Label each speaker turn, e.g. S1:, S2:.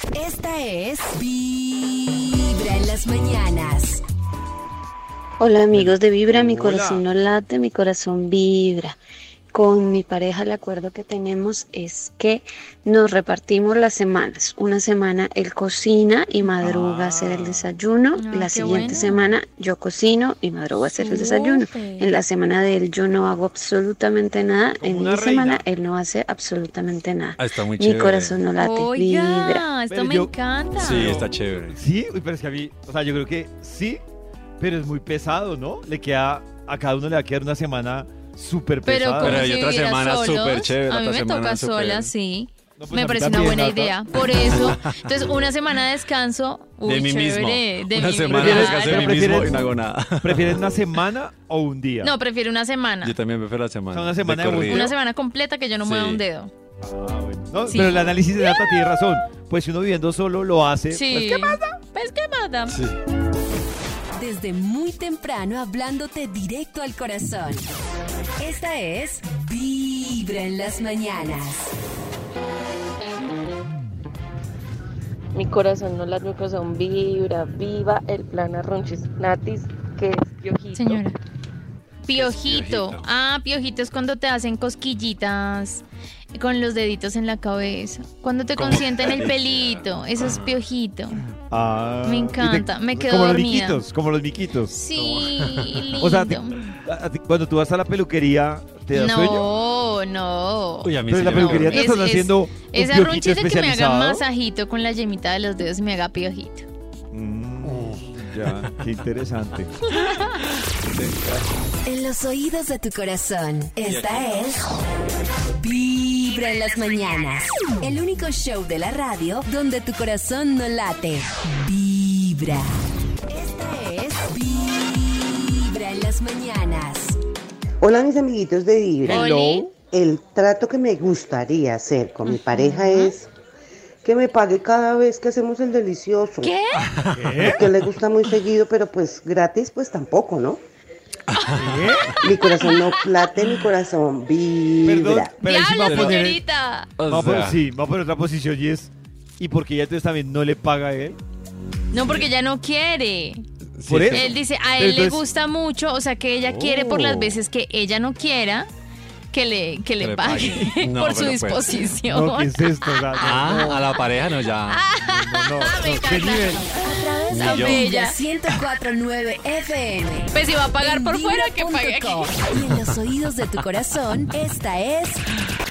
S1: Esta es Vibra en las mañanas.
S2: Hola amigos de Vibra, mi corazón no late, mi corazón vibra. Con mi pareja el acuerdo que tenemos es que nos repartimos las semanas. Una semana él cocina y madruga a hacer el desayuno.
S3: Ah,
S2: la
S3: qué
S2: siguiente
S3: bueno.
S2: semana yo cocino y madrugo a hacer el desayuno.
S3: Súper.
S2: En la semana de él yo no hago absolutamente nada.
S4: Como
S2: en
S4: una
S2: mi semana
S4: reina.
S2: él no hace absolutamente nada.
S5: Ah, está muy
S2: Mi
S5: chévere.
S2: corazón no late, vibra.
S3: Oiga, esto
S4: Pero
S3: me
S4: yo-
S3: encanta.
S5: Sí, está chévere.
S4: Sí, uy, pero es que a mí, o sea, yo creo que sí, pero es muy pesado, ¿no? Le queda, a cada uno le va a quedar una semana súper
S3: Pero
S4: pesada.
S3: como
S5: Pero hay
S3: si
S5: otra
S3: viviera
S5: semana
S3: solos,
S5: súper chévere,
S3: A mí
S5: otra
S3: me
S5: semana
S3: toca
S5: súper-
S3: sola, sí.
S4: No, pues a
S3: me
S4: mí
S3: parece una
S4: también,
S3: buena
S4: Nata.
S3: idea. Por eso, entonces una semana de descanso, uy,
S5: de mí mismo.
S3: chévere, de
S5: Una
S3: mí
S5: semana
S3: mismo,
S4: Prefieres-
S5: descansé de
S3: claro.
S5: mí
S4: prefieres-
S5: mismo y no hago nada.
S4: ¿Prefieres una semana o un día?
S3: No, prefiero una semana.
S5: Yo también prefiero la semana.
S4: O sea, una semana de
S5: corrido.
S3: Una semana completa que yo no
S5: Sí.
S3: mueva un dedo.
S4: Ah, bueno. No,
S3: Sí.
S4: Pero el análisis de Nata tiene razón. Pues si uno viviendo solo lo hace.
S3: Sí.
S4: pues, ¿qué más?
S3: Pues qué pasa.
S5: Sí.
S1: Desde muy temprano hablándote directo al corazón. Esta es Vibra en las mañanas.
S6: Mi corazón no late, mi corazón vibra, viva el plan Arronchis Natis, que es piojito.
S3: Señora.
S5: Piojito.
S3: Piojito. Ah, piojito es cuando te hacen cosquillitas con los deditos en la cabeza. Cuando te
S5: Como
S3: consienten el
S5: caricia.
S3: pelito. Eso es
S5: Ajá.
S3: piojito.
S4: Ah,
S3: Me
S4: y te-
S3: encanta, me quedo
S4: Como
S3: dormida.
S4: los miquitos, como los miquitos.
S3: Sí, lindo.
S4: O sea, te- a- a ti- cuando tú vas a la peluquería, ¿te da sueño?
S3: no, no.
S5: Uy, a mí
S4: Pero
S5: sí
S4: en la
S5: me
S4: peluquería te
S5: duerme.
S3: Es-
S4: están
S3: es-
S4: haciendo un
S3: Esa
S4: piojito
S3: ronchis de que me hagan
S4: especializado.
S3: masajito con la yemita de los dedos y me haga piojito.
S4: Mm, ya, qué interesante.
S1: En los oídos de tu corazón. Esta es Vibra en las mañanas. El único show de la radio donde tu corazón no late. Vibra. Esta es Vibra en las mañanas.
S7: Hola mis amiguitos de Vibra.
S3: Oli.
S7: El trato que me gustaría hacer con mi pareja es que me pague cada vez que hacemos el delicioso.
S3: ¿Qué?
S7: Porque le gusta muy seguido, pero pues gratis pues tampoco, ¿no? Mi corazón no plate, mi
S4: Perdón,
S7: corazón vibra.
S4: pero ahí sí me
S3: ¡Diablo,
S4: va a poner.
S3: señorita!
S5: O
S4: Vamos a poner-
S5: sea,
S4: sí, vamos a poner otra posición y es. ¿Y porque ya entonces también no le paga a él?
S3: No, porque ella no quiere.
S5: sí,
S4: por
S5: sí.
S4: eso.
S3: Él dice, a
S4: Pero
S3: él le
S4: entonces- Oh.
S3: gusta mucho, o sea, que ella quiere por las veces que ella no quiera que le, que le
S5: le
S3: pague,
S5: pague. No,
S3: por su
S5: pero pues.
S3: disposición.
S4: No, ¿qué es esto? O sea, no,
S5: Ah, a la pareja no ya.
S4: no, no, no,
S3: Ah, me
S4: ¿qué
S3: encanta.
S4: nivel?
S5: Ni
S3: esa
S5: yo.
S3: bella.
S1: 1049 FM.
S3: Pues si va a pagar por
S1: en
S3: fuera, que pague
S1: vibra.com.
S3: aquí.
S1: Y en los oídos de tu corazón, esta es